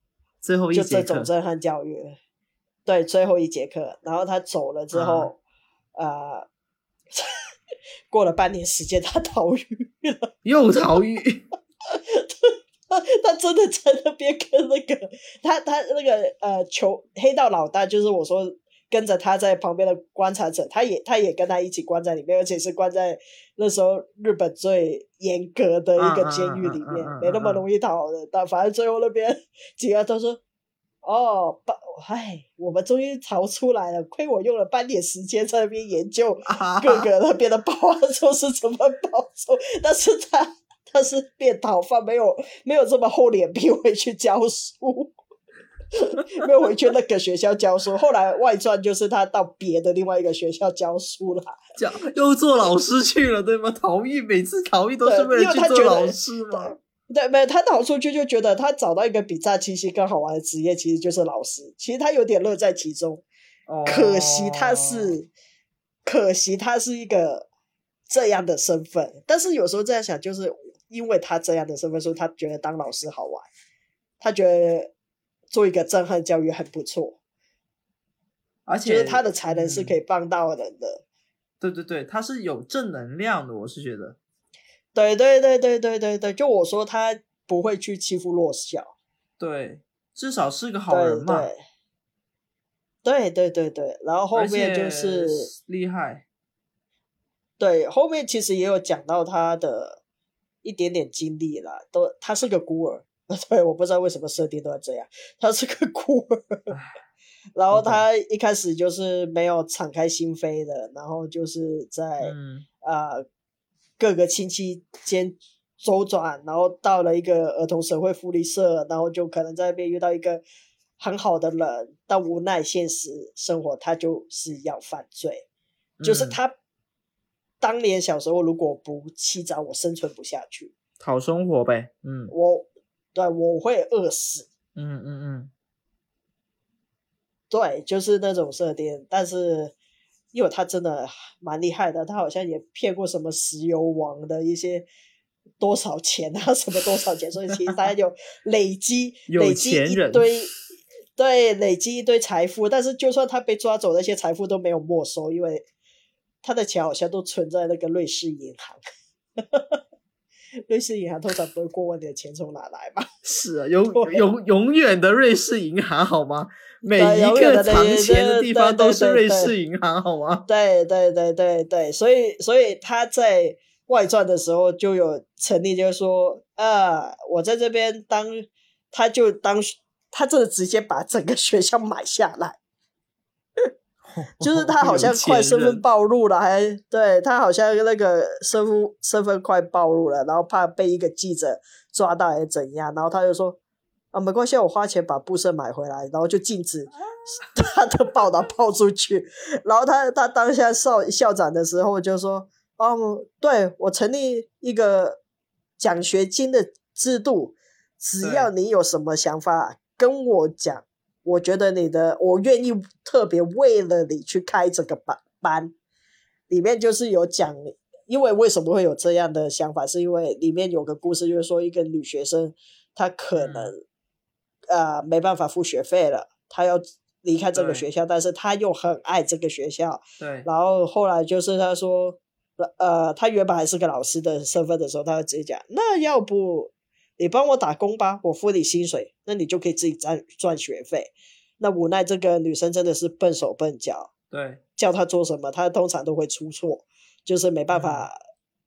最后一就节课这种震撼教育。对，最后一节课，然后他走了之后，呃，过了半年时间，他逃狱了。又逃狱，他真的在那边跟那个他他那个呃囚黑道老大，就是我说跟着他在旁边的观察者，他也他也跟他一起关在里面，而且是关在那时候日本最严格的一个监狱里面，没那么容易逃的。但反正最后那边 几个都说。哦，半，哎，我们终于逃出来了。亏我用了半年时间在那边研究各个 那边的保安说是怎么保住，但是他他是变逃犯，没有没有这么厚脸皮回去教书，没有回去那个学校教书。后来外传就是他到别的另外一个学校教书了。教又做老师去了，对吗？逃狱，每次逃狱都是为了去做老师嘛。对，没有他逃出去就觉得他找到一个比诈欺师更好玩的职业，其实就是老师。其实他有点乐在其中。可惜他哦是，可惜他是一个这样的身份。但是有时候这样想，就是因为他这样的身份，所以他觉得当老师好玩，他觉得做一个震撼教育很不错，而且就是他的才能是可以嗯帮到人的。对对对，他是有正能量的，我是觉得。对对对对对对对，就我说他不会去欺负弱小，对，至少是个好对人嘛。对，对对对对，然后后面就是厉害。对，后面其实也有讲到他的一点点经历啦，都他是个孤儿，对，我不知道为什么设定都要这样，他是个孤儿，然后他一开始就是没有敞开心扉的，然后就是在、嗯，呃各个亲戚间周转，然后到了一个儿童社会福利社，然后就可能在那边遇到一个很好的人，但无奈现实生活他就是要犯罪，就是嗯他当年小时候如果不欺诈我，生存不下去，讨生活呗。嗯我对我会饿死。嗯嗯嗯，对，就是那种设定，但是因为他真的蛮厉害的，他好像也骗过什么石油王的一些多少钱啊，什么多少钱，所以其实他就累积有累积一堆，对，累积一堆财富，但是就算他被抓走，那些财富都没有没收，因为他的钱好像都存在那个瑞士银行。瑞士银行通常不会过问你的钱从哪来嘛，是啊，永 永永远的瑞士银行好吗？每一个藏钱的地方都是瑞士银行好吗？对对对对对，所以所以他在外传的时候就有成立，就是说，呃，我在这边当，他就当他真的直接把整个学校买下来，就是他好像快身份暴露了，还对他好像那个身份身份快暴露了，然后怕被一个记者抓到还是怎样，然后他就说。啊，没关系，我花钱把布设买回来，然后就禁止他的报道抛出去。然后他他当下校校长的时候就说：“哦，对我成立一个奖学金的制度，只要你有什么想法跟我讲，我觉得你的我愿意特别为了你去开这个班班。里面就是有讲，因为为什么会有这样的想法，是因为里面有个故事，就是说一个女学生她可能、呃没办法付学费了，她要离开这个对学校，但是她又很爱这个学校，对，然后后来就是她说，呃，她原本还是个老师的身份的时候，她就直接讲，那要不你帮我打工吧，我付你薪水，那你就可以自己赚赚学费。那无奈这个女生真的是笨手笨脚，对，叫她做什么，她通常都会出错，就是没办法